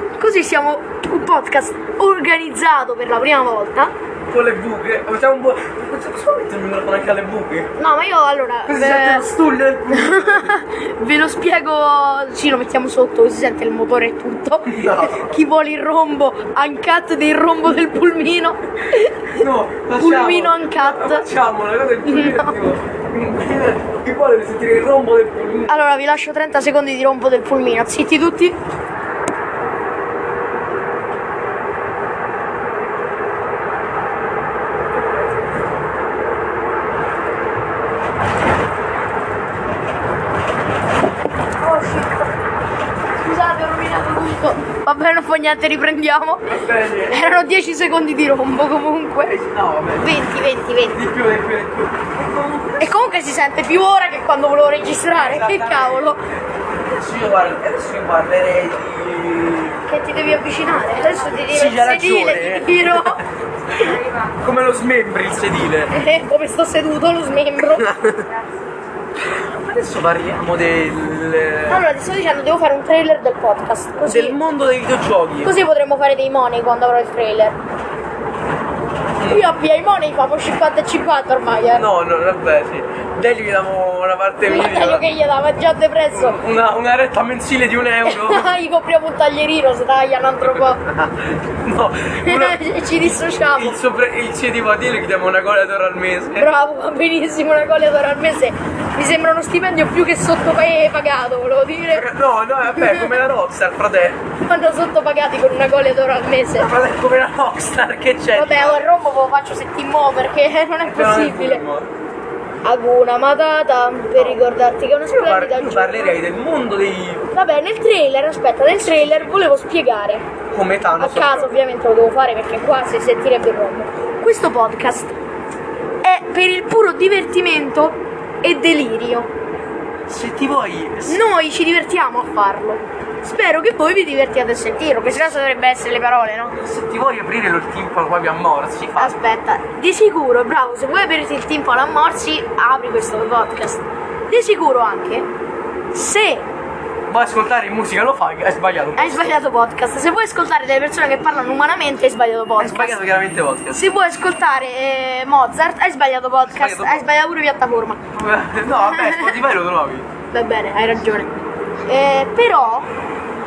Così siamo un podcast organizzato per la prima volta. Con le buche, facciamo un po'. Possiamo solo mettere il microfono anche alle buche? No, ma io allora. Così si sente lo eh, stuglio del buco. Ve lo spiego, sì, lo mettiamo sotto così si sente il motore e tutto. No. Chi vuole il rombo, uncut del rombo del pulmino. No, facciamo. Pulmino uncut. Facciamo una cosa del pulmino. No. tipo, Chi vuole sentire il rombo del pulmino? Allora vi lascio 30 secondi di rombo del pulmino. Zitti tutti. Oh, Scusate, ho rovinato tutto. Va bene, non fa niente, riprendiamo. Va bene. Erano 10 secondi di rombo comunque. No, vabbè. 20, 20, 20. Di più, di più, di più. E comunque. E comunque si sente più ora che quando volevo registrare. Che Esattamente. cavolo. Adesso io, parlo, adesso io parlerei di. Che ti devi avvicinare, adesso ti tiro Sì, il c'ha sedile, ragione. ti tiro Come lo smembri il sedile. Eh, come sto seduto, lo smembro. Adesso parliamo del. Allora ti sto dicendo, devo fare un trailer del podcast, del così, mondo dei videogiochi. così potremo fare dei money quando avrò il trailer. Io a via i money famo 50 e 50 ormai, eh. Mm. No, no, vabbè, sì. Dai, gli diamo una parte Io video. che gli dava già depresso. Una, una retta mensile di un euro. Gli compriamo un taglierino, si tagliano un altro po'. no, una- E ci dissociamo. il, sopra, il sì, tipo a dire gli diamo una cola d'oro al mese. Bravo, va benissimo, una colla d'oro al mese. Mi sembra uno stipendio più che sottopagato, volevo dire. No, no, vabbè, come la Rockstar, fratello. Quando sottopagati con una colla d'oro al mese. Fratello, come la Rockstar, che c'è? Vabbè, ora il rombo ve lo faccio se ti muovo perché non è Non è possibile. buono. Aguna matata per ricordarti che è una Io, par- splendida io giornata. parlerei del mondo dei. Vabbè, nel trailer, aspetta, nel trailer volevo spiegare. come A Thanos. caso ovviamente lo devo fare perché qua si sentirebbe il rombo. Questo podcast è per il puro divertimento e delirio. Se ti vuoi. Noi ci divertiamo a farlo. Spero che voi vi divertiate a sentirlo, che sennò dovrebbe essere le parole, no? Se ti vuoi aprire lo timpano proprio a morsi, fa. Aspetta, di sicuro, bravo, se vuoi aprirti il timpano a morsi, apri questo podcast. Di sicuro anche, se Vuoi ascoltare musica lo fai, hai sbagliato. hai sbagliato podcast, se vuoi ascoltare delle persone che parlano umanamente, hai sbagliato Hai podcast. sbagliato chiaramente podcast. Se vuoi ascoltare eh, Mozart, hai sbagliato podcast, Sbagliato hai sbagliato pure piattaforma. No, vabbè, Spotify lo trovi. Va bene, hai ragione. Eh, però